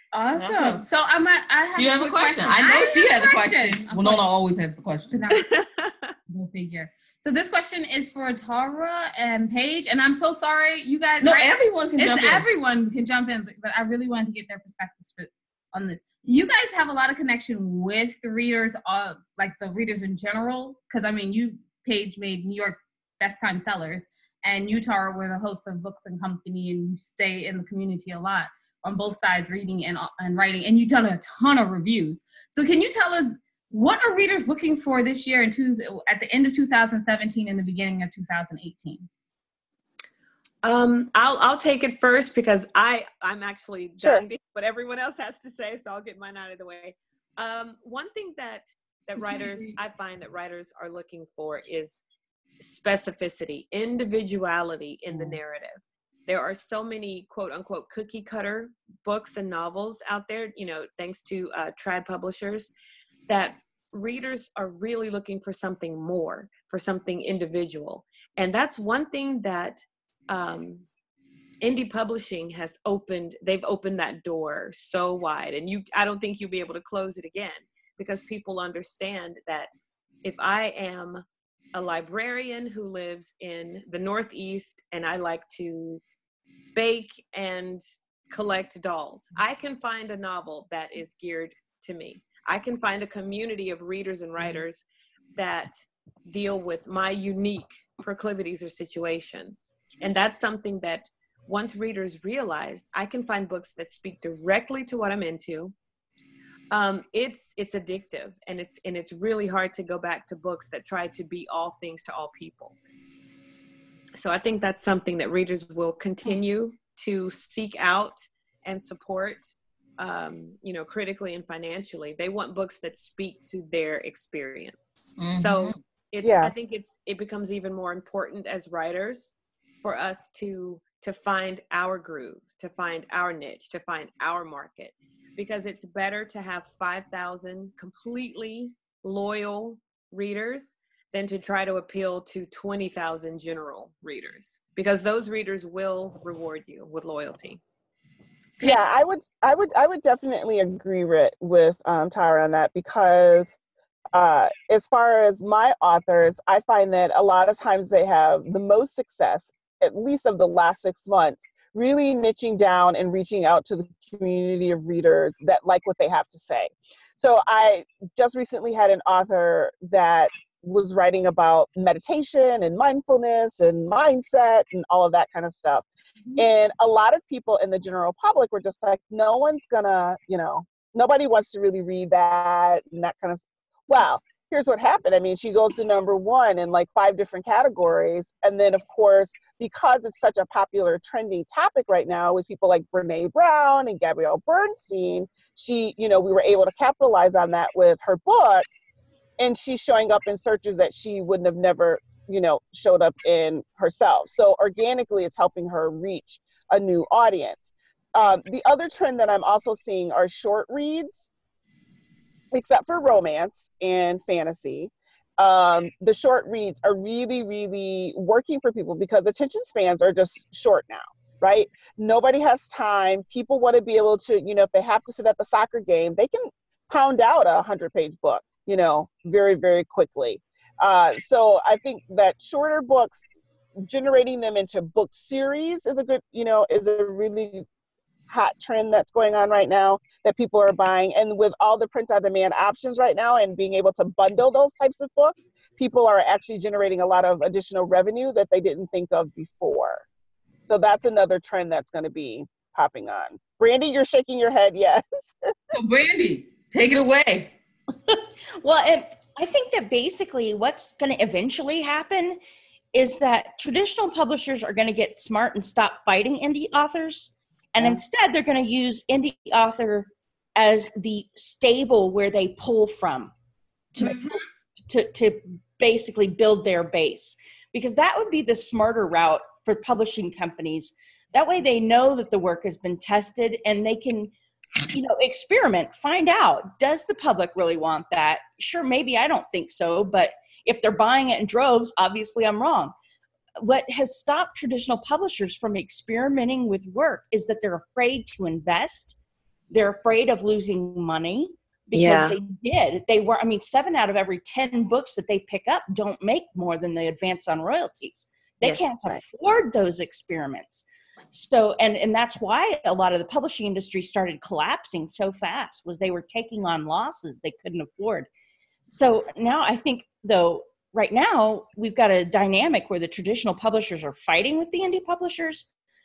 Awesome. So I'm. A, I have. You have a question. question. I know I she has a question. question. Well, Nona always has the question. Go figure. So this question is for Tara and Paige, and I'm so sorry, you guys. No, right? everyone can. It's jump everyone in. can jump in, but I really wanted to get their perspectives for, on this. You guys have a lot of connection with the readers, uh, like the readers in general, because I mean, you Paige made New York best time sellers, and you Tara were the host of Books and Company, and you stay in the community a lot on both sides, reading and and writing, and you've done a ton of reviews. So can you tell us what are readers looking for this year and two, at the end of 2017 and the beginning of 2018? Um, I'll I'll take it first because I I'm actually sure. done what everyone else has to say, so I'll get mine out of the way. Um, one thing that that writers I find that writers are looking for is specificity, individuality in the mm. narrative. There are so many quote unquote cookie cutter books and novels out there, you know, thanks to uh, trad publishers, that readers are really looking for something more, for something individual. And that's one thing that um, indie publishing has opened they've opened that door so wide and you i don't think you'll be able to close it again because people understand that if i am a librarian who lives in the northeast and i like to bake and collect dolls. I can find a novel that is geared to me. I can find a community of readers and mm-hmm. writers that deal with my unique proclivities or situation. And that's something that once readers realize I can find books that speak directly to what I'm into, um, it's it's addictive and it's and it's really hard to go back to books that try to be all things to all people. So I think that's something that readers will continue to seek out and support um, you know, critically and financially. They want books that speak to their experience. Mm-hmm. So it's yeah. I think it's it becomes even more important as writers for us to to find our groove, to find our niche, to find our market because it's better to have 5,000 completely loyal readers than to try to appeal to 20,000 general readers because those readers will reward you with loyalty. Yeah, I would, I would, I would definitely agree with, with um, Tara on that because uh, as far as my authors, I find that a lot of times they have the most success at least of the last six months, really niching down and reaching out to the community of readers that like what they have to say. So I just recently had an author that was writing about meditation and mindfulness and mindset and all of that kind of stuff. Mm-hmm. And a lot of people in the general public were just like, no one's gonna, you know, nobody wants to really read that and that kind of. Well, here's what happened. I mean, she goes to number one in like five different categories. And then, of course, because it's such a popular trending topic right now with people like Brene Brown and Gabrielle Bernstein, she, you know, we were able to capitalize on that with her book. And she's showing up in searches that she wouldn't have never, you know, showed up in herself. So organically, it's helping her reach a new audience. Um, the other trend that I'm also seeing are short reads except for romance and fantasy. Um, the short reads are really, really working for people because attention spans are just short now, right? Nobody has time. People want to be able to, you know, if they have to sit at the soccer game, they can pound out a 100 page book, you know, very, very quickly. Uh, so I think that shorter books, generating them into book series is a good, you know, is a really hot trend that's going on right now that people are buying. And with all the print on demand options right now and being able to bundle those types of books, people are actually generating a lot of additional revenue that they didn't think of before. So that's another trend that's going to be popping on. Brandy, you're shaking your head, yes. so, Brandy, take it away. well, and I think that basically what's going to eventually happen is that traditional publishers are going to get smart and stop fighting indie authors and yeah. instead they're going to use indie author as the stable where they pull from to, mm-hmm. to, to basically build their base because that would be the smarter route for publishing companies that way they know that the work has been tested and they can you know experiment find out does the public really want that? Sure maybe i don't think so but if they're buying it in droves obviously i'm wrong. What has stopped traditional publishers from experimenting with work is that they're afraid to invest. They're afraid of losing money because yeah. they did. They were i mean seven out of every 10 books that they pick up don't make more than the advance on royalties. They yes, can't right. afford those experiments so and and that's why a lot of the publishing industry started collapsing so fast was they were taking on losses they couldn't afford. So now i think though right now we've got a dynamic where the traditional publishers are fighting with the indie publishers